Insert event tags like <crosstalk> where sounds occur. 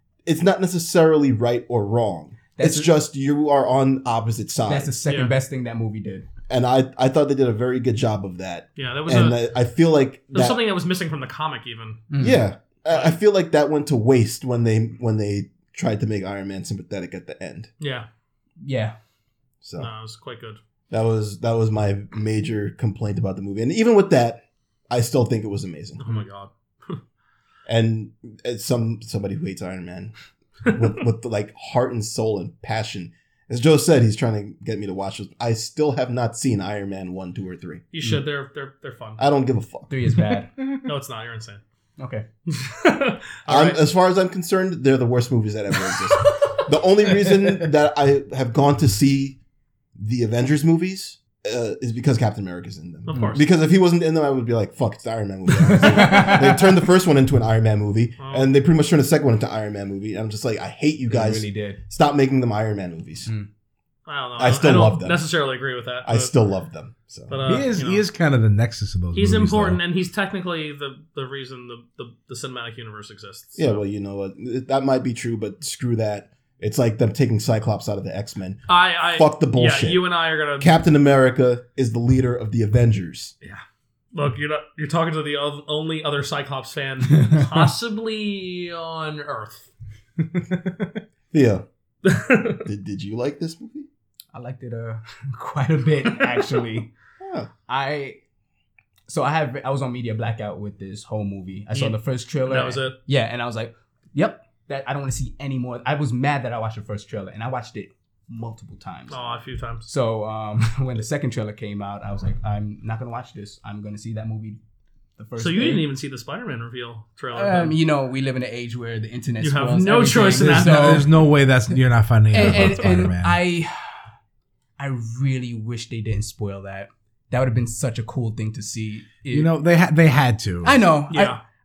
It's not necessarily right or wrong. That's it's the- just you are on opposite That's sides. the second Yeah. best thing that movie did. and I, I thought they did a very good job of that. Yeah, that was And a, I, I feel like that was that, something that was missing from the comic. Even Mm. yeah, I, I feel like that went to waste when they when they tried to make Iron Man sympathetic at the end. yeah, Yeah. So no, it was quite good. that was that was my major complaint about the movie. And even with that, I still think it was amazing. Oh my god. and as some somebody who hates Iron Man <laughs> with, with like heart and soul and passion. As Joe said, he's trying to get me to watch this. I still have not seen Iron Man one, two, or three. You should. They're they're they're fun. Mm. I don't give a fuck. Three <laughs> is bad. No, it's not. You're insane. okay. All <laughs> I'm, right. As far as I'm concerned, they're the worst movies that ever <laughs> exist. the only reason that I have gone to see the Avengers movies uh, is because Captain America's in them. Of course. Because if he wasn't in them, I would be like, "Fuck, it's the Iron Man movie." they <laughs> turned the first one into an Iron Man movie, <laughs> Oh. and they pretty much turned the second one into Iron Man movie. And I'm just like, I hate you They guys. really did. Stop making them Iron Man movies. Mm. I don't know. I still don't love them. Necessarily agree with that. I but- still love them. So But, uh, he is you know, he is kind of the nexus of those. He's movies, important, though. and he's technically the the reason the the, the cinematic universe exists. yeah, well, you know what? That might be true, but screw that. It's like them taking Cyclops out of the X Men. I, I Fuck the bullshit. Yeah, you and I are gonna Captain America is the leader of the Avengers. look. You're not, you're talking to the oth- only other Cyclops <laughs> fan possibly on Earth. <laughs> Theo, did, did you like this movie? I liked it uh <laughs> quite a bit actually. Yeah. I so I have I was on media blackout with this whole movie. I saw Yeah. the first trailer. that was it. Yeah, and I was like, "Yep, that I don't want to see any more." I was mad that I watched the first trailer, and I watched it multiple times. Oh, a few times. So um, <laughs> when the second trailer came out, I was like, "I'm not gonna watch this. I'm gonna see that movie." The first. So you day." didn't even see the Spider-Man reveal trailer. Um, then. you know, we live in an age where the internet. You have spoils no choice in There's that. everything, no, so- there's no way <laughs> that's you're not finding out and, about and, Spider and Man. I, I really wish they didn't spoil that. That would have been such a cool thing to see. you know they had they had to. I know. I- yeah,